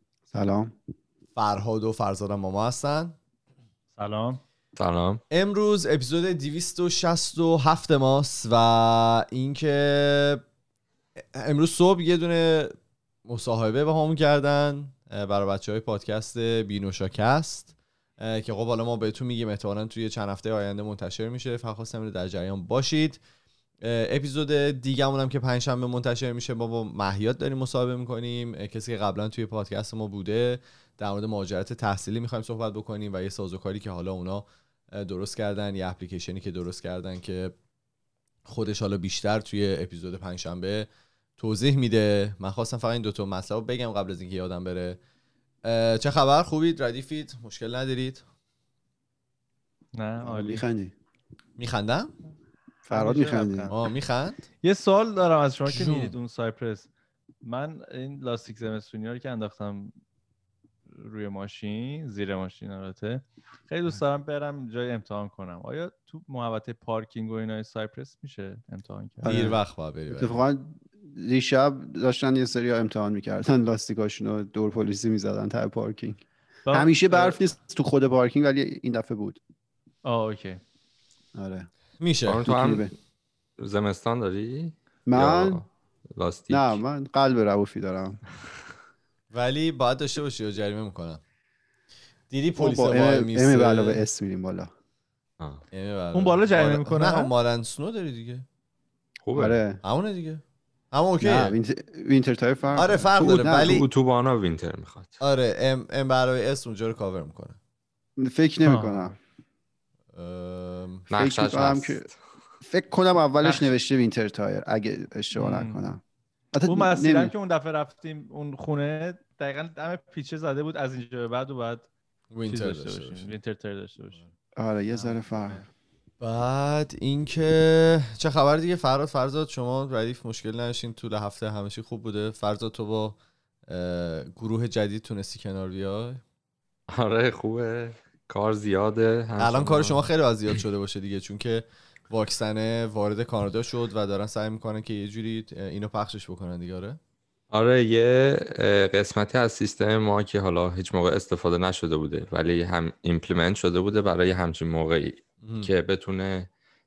سلام. فرهاد و فرزادم با ما هستن. سلام. سلام. امروز اپیزود 267 ماست و اینکه امروز صبح یه دونه مصاحبه به همون کردن برای بچه های پادکست بینوشاکست. که خب حالا ما بهتون میگیم احتمالا توی چند هفته آینده منتشر میشه. فقط خواستم در جریان باشید. اپیزود دیگه هم که پنجشنبه منتشر میشه ما با مهیاد داریم مصاحبه می‌کنیم. کسی که قبلا توی پادکست ما بوده در مورد مهاجرت تحصیلی می‌خوایم صحبت بکنیم و یه سازوکاری که حالا اونا درست کردن یه اپلیکیشنی که درست کردن که خودش حالا بیشتر توی اپیزود پنجشنبه توضیح میده. من خواستم فقط این دوتا مطلب بگم قبل از اینکه یادم بره. چه خبر؟ خوبید؟ ردیفید؟ مشکل ندارید؟ نه عالی. میخندی. میخندم؟ فراد میخندی. آه میخند؟ یه سوال دارم از شما که جون. میرید اون سایپرس. من این لاستیک زمستونی رو که انداختم روی ماشین زیر ماشین البته خیلی دوست دارم برم جای امتحان کنم. آیا تو محوطه پارکینگ و اینای سایپرس میشه امتحان کرد؟ دیر وقت باید بری. اتفاقا دیشب داشتن یه سری امتحان می‌کردن لاستیکاشون رو دور پلیسی می‌زدن ته پارکینگ. با- همیشه برف نیست تو خود پارکینگ ولی این دفعه بود. آه اوکی. آره. میشه. آره، تو هم زمستان داری؟ من؟ لاستیک؟ نه من قلب روفی دارم. ولی باید داشته باشی یا جریمه می‌کنم دیدی ما پلیس با وای ام میسته به اس میریم بالا. اون بالا جریمه آره. می‌کنه؟ نه مارن سنو داری دیگه. خوبه. آره. همونه دیگه. اما اوکی. نه وینتر, تایر فرق آره، فرق تو- داره، ولی- تو اتوبانا وینتر می‌خواد. آره ام ام برای اس اونجا رو کاور می‌کنه. فکر نمی کنم. ام، که- فکر کنم اولش نقش. نوشته وینتر تایر اگه اشتباه. نکنم. اون مسیرم نمی- که اون دفعه رفتیم اون خونه دقیقا دم پیچه زده بود از اینجا به بعد و بعد وینتر داشته باشیم. باشه. وینتر تایر داشته باشیم. آره یه ذره فرق. بعد اینکه چه خبر دیگه؟ فراد فرزاد شما ردیف مشکل نداشتین؟ طول هفته همشی خوب بوده. فرزاد تو با گروه جدید تونستی کنار بیای؟ آره خوبه. کار زیاده. الان. کار شما خیلی از زیاد شده باشه دیگه چون که واکسنه وارد کانادا شد و دارن سعی می‌کنن که یه جوری اینو پخشش بکنن دیگه آره؟ آره یه قسمتی از سیستم ما که حالا هیچ موقع استفاده نشده بوده ولی هم ایمپلیمنت شده بوده برای همچین موقعی. که بتونه